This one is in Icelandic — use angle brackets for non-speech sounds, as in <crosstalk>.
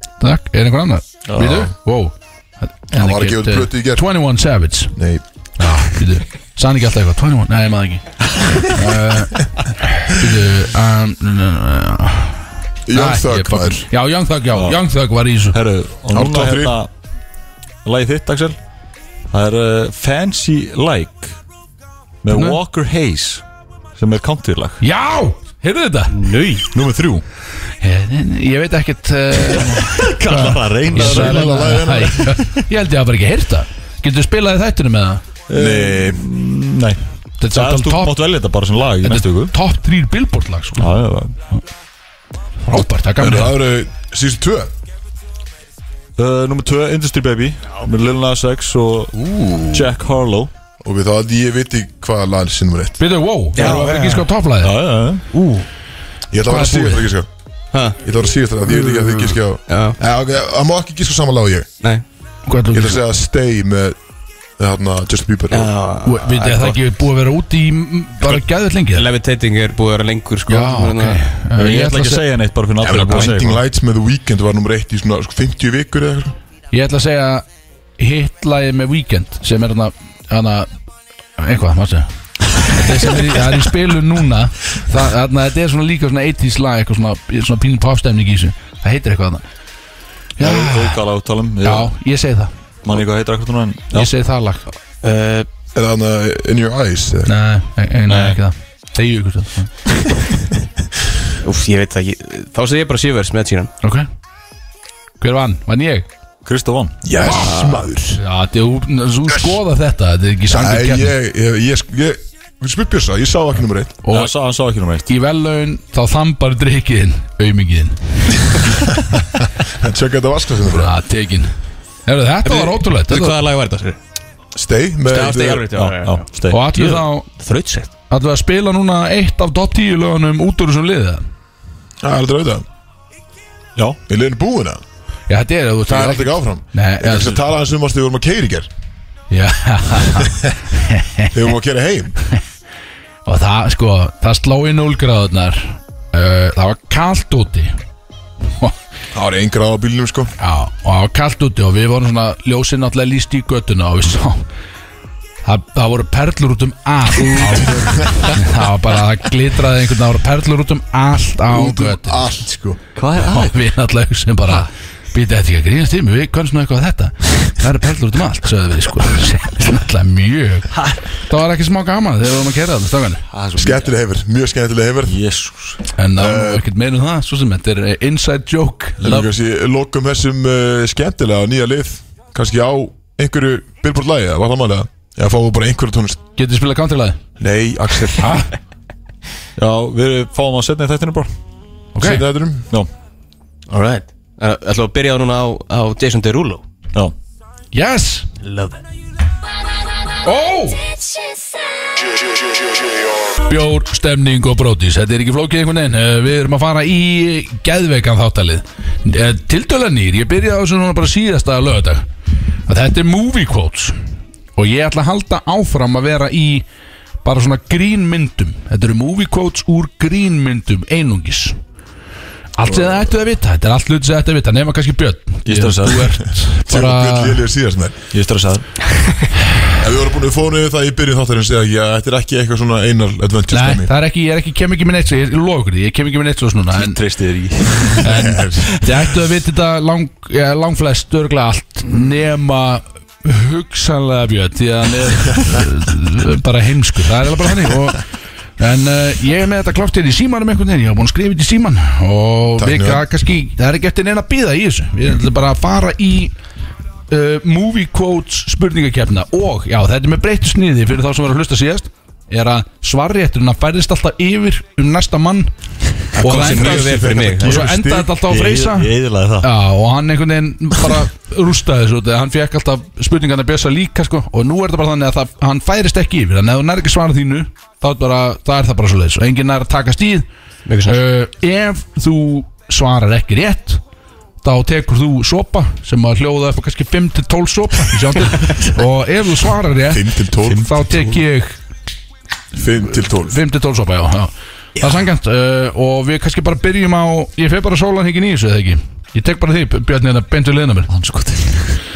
Takk, er einhver annar? Býtu? Wow Hann var að gefa út plötu í gær. 21 Savage Nei, Já, býtu Sann ekki alltaf eitthvað 21, nei, <laughs> maður ekki Uh, Býtu um, n- n- n- Young Æ, Thug ég bara- maður Já, Young Thug, já, Young Thug var í þessu herru, og Árni núna Tóttri. hérna Lagið þitt, Axel Það er uh, Fancy Like Með Nei. Walker Hayes Sem er countrylag Já, heyrðu þetta Nei, númer þrjú Ég- Ég veit ekkert uh, Kallar að reyna ég, er sagði- eiginlega lagið hennar. Æ, <laughs> ég held ég að bara ekki heyrta Getur spilað í þættinu með það? Nei, Nei, Þetta er það er samt þú alveg mátt velja þetta bara sem lag í næstu top, viku top 3 billboard lag sko. Já, já, já Frábært, það en gamlega það eru síðan tvö Uh, Númer 2, Industry Baby Með Lil Nas X og Jack Harlow Og við þá að ég veit ekki hvað lag er sinnum rétt Býtu, wow, það var ekki sko Já, topplæði já, já Ég ætla að vera Hvað er síðast búið? að gíska Ha? Ég ætla að vera síðast að því ég veit ekki að þið gíska á Já, Eh, ok, Það má ekki gíska saman lag og ég nei Hvað Ég er ætla að segja Stay með Þarna Justin Bieber Já, Við veitum að það ekki búið að vera úti í m, bara gæðvöld lengi eða? Levitating er búið að vera lengur sko Já, ok Ég, Eh, ætla ekki að segja neitt bara fyrir Það náttúrulega er búið að segja Blinding eitthvað. Lights með The Weeknd var nummer eitt í svona sko, 50 vikur eða eitthvað Ég ætla að segja hitt lagið með Weekend sem er hana, hana eitthvað, maður segja Það sem er í, það er í spilu núna það, þarna, Þetta er svona líka svona 80s lag eitthvað svona, svona pínum popstemning í þessu Það heitir eitthvað þarna Já, Já, þú gala áttalum já ég segi það Man ekki hvað heitir akkur núna en Ég segi það lag Uh, Eða hann uh, In Your Eyes eða eitthvað. Nei, e- e- nei, Nei. ekki það Þegju ykkur það Úf, ég veit það ekki Þá segi ég bara Shivers með síðan Ok Hver vann? Vann ég? Kristofan Yes maður Já, þetta er þú skoða þetta Þetta er ekki Æ, sangur kemni ég, ég, ég, ég, ég Spilbjörsa, ég sá ekki nummer eitt <laughs> Og Og- hann sá, hann sá ekki nummer eitt Í vellaun þá þambar drikkiðin Aumingiðin En tjekka þetta vaskasinu hérna bara Já, tekin Heru, Þetta var ótrúlegt Þetta þetta var- hvaða lag var þetta? segirðu? Stay með Já, stegi alveg Já, já, steg Og allir þá Þrautsett Allir að spila núna eitt af dot 10 lögunum út úr þessum liða Það er aldrei auðvitað Já, Ég leiðin búin að Já, þetta er þú veist, Það er aldrei ekki áfram Nei, Ég ætla að já, tala hans um að við vorum að keira í ger já, Þegar <laughs> við vorum að keira heim og það sko, það sló í 0 gráðunar uh, Það var kalt úti Það var eingra á bílnum sko Já, og það var kallt úti og við vorum svona ljósið náttúrulega líst í göttuna og við sá það, það voru perlur út um allt á göttunni. það var bara, það glitraði einhvern það voru perlur út um allt á Út um göttuna allt sko Hvað er og við náttúrulega hugsaðum bara býta þetta ekki að grínast í mig, við kannum svona eitthvað að þetta það eru perlur út um allt, sögðu við sko sem er náttúrulega mjög það var ekki smá gaman þegar við vorum að kera þetta stafan Skemmtileg hefur, mjög skemmtileg hefur Jésús en það var nú ekkert meira um það, svo sem þetta er eh, inside joke love, Lokum þessum uh, skemmtilega nýja lið kannski á einhverju Billboard lagi eða Var það málega? Eða fáum við bara einhverju tónlist getur spilað countrylagi Nei, Axel Já, við fáum að setna í þættinu bara ok, Setja þetta um Já, Alright Eh, Ætlum við að byrja á núna á, á Jason Derulo já yes Love it oh bjór, stemning og brótis Þetta er ekki flókið einhvern veginn Eh, Við erum að fara í geðveikan þáttalið Tildöla nýr, ég byrjaði á þessu núna bara síðasta lögadag að Þetta er movie quotes Og ég ætla að halda áfram að vera í bara svona grínmyndum Þetta eru movie quotes úr grínmyndum einungis Allt sem það ættu að vita, þetta er allt hlut sem það ættu að vita Nefna kannski Björn Ég stressaður. Þú ert Þegar við bara bjöld lélir síðast með Ég er stressaður En Við vorum búin að fóna yfir það í byrjun þáttarins eða ekki að þetta er ekki eitthvað svona einar adventure Nei, dæmi. það er ekki, ég er ekki, kem ekki með neitt svo, ég lofa ykkur því, ég kem ekki með neitt svo núna En Treysti þér ekki en þið ættu að vita þetta lang, ja, langflest örglega allt nema hugsanlega Björn því að hann er eh, bara heimsku það er eiginlega bara þannig og En uh, ég er með þetta klátt hér í símanum einhvern veginn, ég hef búin að skrifa þetta í síman og Takk, við Njörn. ka- kannski, það er ekki eftir neina að býða í þessu Við ætlum bara að fara í uh, movie quotes spurningakefna og já, þetta er með breytt sniði fyrir þá sem var að hlusta síðast er að svarrétturinn að færðist alltaf yfir um næsta mann og kom sér mjög endar- vel fyrir mig. og svo endaði þetta alltaf á freysa Ég eðlaði það Já, og hann einhvern veginn bara rústaði þessu út Hann fekk alltaf spurningarna bjösa líka sko, Og nú er þetta bara þannig að það, hann færist ekki yfir Þannig að ef þú nær ekki svara þínu þá er, bara, það er það bara svo leiðis Og enginn nær að taka stíð Mikið sens. uh, Ef þú svarar ekki rétt Þá tekur þú sopa Sem að hljóða upp á kannski 5-12 sopa í sjónvarpinu. Og ef þú svarar rétt 5 til 12 Þá tek ég 5 til 12 5-12 sopa, já, já. Það er sangant uh, Og við kannski bara byrjum á Ég feg bara sólan hengin í þessu, eða ekki Ég tek bara því, Björn, hérna beintu liðna mér Hann sko til